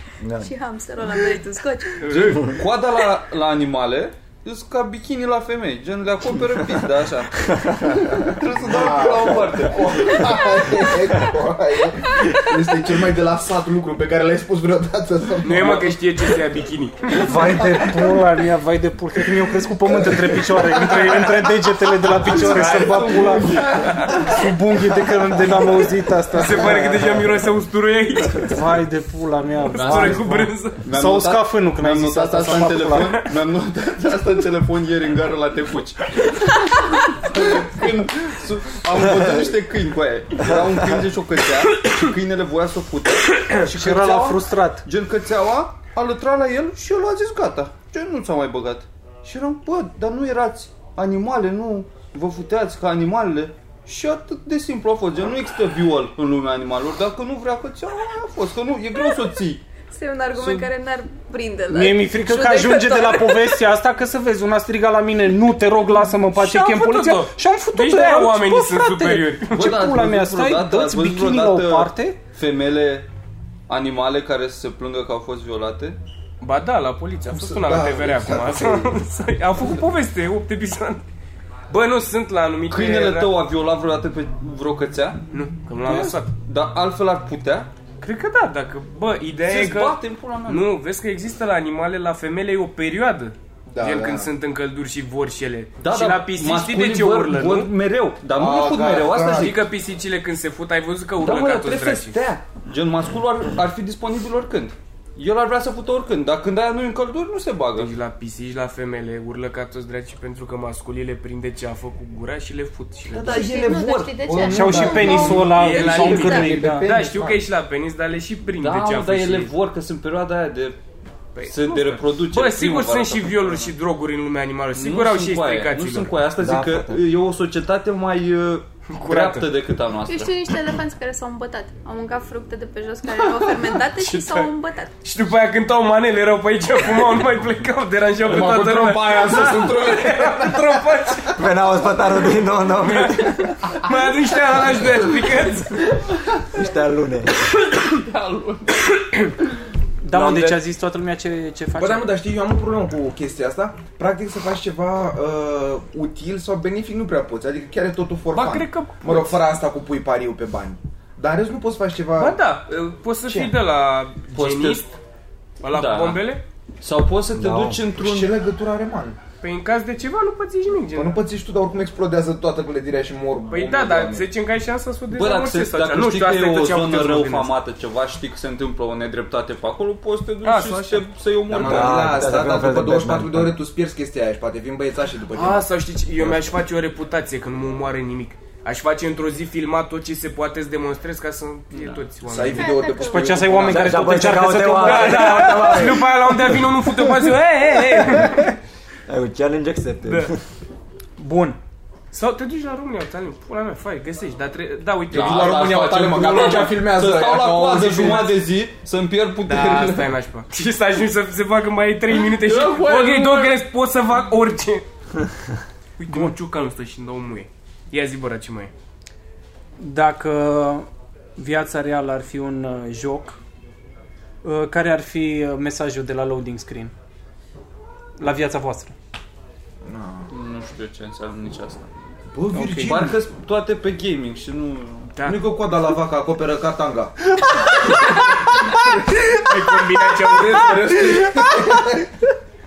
Și hamsterul ăla merit un scoci. Coada la, la animale sunt ca bikini la femei, gen le acoperă pis, da, așa. Trebuie să dau cu la o parte. Este cel mai de la sat lucru pe care l-ai spus vreodată. Nu e mă că știe ce se ia bikini. Vai de pula mea, vai de pula. Cred că mi-au crescut pământ între picioare, între, între degetele de la picioare, să va pula. Sub unghii de când de n-am auzit asta. Se pare că deja miroase usturoi aici. Vai de pula mea, Usturoi vai. cu brânză. Mi-am S-a notat- uscat fânul când ai Mi-am zis notat asta, asta s-a în facut telefon, mi-am notat asta în telefon ieri în gară la Tecuci. Când su- am văzut niște câini cu aia. Era un câine și o cățea și câinele voia să o pută. Și, Și era la frustrat. Gen cățeaua a lătrat la el și el a zis gata. Gen nu s-a mai băgat. Și eram, bă, dar nu erați animale, nu vă futeați ca animalele. Și atât de simplu a fost. Gen, nu există viol în lumea animalelor. Dacă nu vrea cățeaua, aia a fost. Că nu, e greu să o ții. Este un argument care n-ar prinde la Mie mi-e frică că judecător. ajunge de la povestea asta că să vezi, una striga la mine, nu te rog, lasă-mă în pace, Și-am chem poliția. făcut-o. Și am făcut Deci de-aia oamenii sunt superiori. Bă, Ce dar da, ați pula văzut mea, stai, vreodată- ați dă-ți văzut bikini la o vreodată parte? Femele, animale care se plângă că au fost violate? Ba da, la poliție. A fost una la Da, TVR acum. Asta- Am făcut poveste, 8 episoade. Bă, nu sunt la anumite... Câinele tău Da. a violat vreodată pe vreo cățea? Nu, că nu l-am lăsat. Dar altfel ar putea? Cred că da, dacă... Bă, ideea e Se că... bate în pula mea. Nu, vezi că există la animale, la femele e o perioadă. Da, Gen da. când sunt în călduri și vor și ele. Da, și dar la pisici știi de masculii ce vor- urlă, vor nu? mereu. Dar nu Ah, le fut da, mereu, asta da. Știi zic. că pisicile când se fut, ai văzut că Da, urlă mă, ca dar toți trebuie să dracii. stea. Gen, masculul ar, ar fi disponibil oricând. El ar vrea să fută oricând, dar când aia nu e în călduri, nu se bagă. Deci la pisici, la femele, urlă ca toți dracii pentru că masculii le prinde ceafă cu gura și le fut. Și le... Da, Și ele nu, dar vor. știi de Bă, ce? Și au și Da, penisul da, ăla e la sau un limit, cârnâi, da, e da. pe da, penis, știu că fac. ești la penis, dar le și prinde Da, ceafă dar și... Păi, ele vor, că sunt perioada aia de... Se nu de știu. reproducere. Bă, sigur primăvara sunt sau și violuri și droguri în lumea animală. Sigur Nu au sunt și ei cu aia, Nu stricații. sunt cu aia. Asta Da, zic că frate. e o societate mai uh, dreaptă decât a Eu noastră. știu niște elefanți care s-au îmbătat. Au mâncat fructe de pe jos care erau fermentate și s-au tare. îmbătat. Și după aia cântau manele, erau pe aici, fumau, nu mai plecau, deranjau pe toată lumea. Da. aia să sunt Trompaci. Venea ospătarul din nou în 2000. Mai aduc niște alalași de stricați. Ăștia lune. Da, L-am mă, deci dat- a zis toată lumea ce, ce face. Bă, da, mă, dar știi, eu am o problemă cu chestia asta. Practic să faci ceva uh, util sau benefic nu prea poți. Adică chiar e totul for Ba, fun. cred că Mă rog, fără asta cu pui pariu pe bani. Dar în rest nu poți să faci ceva... Ba da, uh, poți să Ce? fii de la Poți să- genist, ăla Da. cu bombele, Sau poți să te Da. duci într-un... Și ce legătură are, man? Păi în caz de ceva nu pățești nimic, Păi Bă, nu gen. pățești tu, dar oricum explodează toată clădirea și mor Păi bombe da, de dar oameni. să zicem că ai șansa să o Bă, dacă, dezamorțezi se, sau ceva. dacă Nu știi știu, că asta e e o tot ce am zonă putut să mă rău gândesc. famată ceva, știi că se întâmplă o nedreptate pe acolo, poți să te duci A, și sau să, așa. te, să-i Dar omori. m-am Da, gândit la putea să asta, fie un dar fel după de 24 de Batman. ore tu îți pierzi chestia aia și poate vin băiețașii după tine. A, sau știi, ce? eu mi-aș face o reputație când nu mă omoară nimic. Aș face într-o zi filmat tot ce se poate să demonstrez ca să fie Da. toți Să ai oamenii. video de pe Și Păi ce asta e oameni care Și tot apoi se încearcă să caute te o omoare. Da, altă- Și după aia la unde vin nu fută pe ziua, "Ei, ei, ei." Ai un challenge accepted. Da. Bun. Sau te duci la România, Talim, pula mea, fai, găsești, dar tre- da, uite, Da, vii da, la asta România, facem tale, mă, un că lucru. România filmează, Să stau că la au coadă auzit jumătate de zi, să-mi pierd Da, puterile. asta e nașpa. Și să ajungi să se facă mai Da, 3 minute și... Eu, bă, Ok, nu- două crezi, pot să fac orice. Uite, mă, ciucanul stă și-mi dau muie. Ia zi, bă, ce mai e. Dacă viața reală ar fi un uh, joc, uh, care ar fi uh, mesajul de la loading screen? La viața voastră. Nu știu ce înseamnă nici asta. Bă, Virgil, Parcă sunt toate pe gaming și nu... Da, nu-i că coada la vacă acoperă catanga. ai combinat ce-am vrut.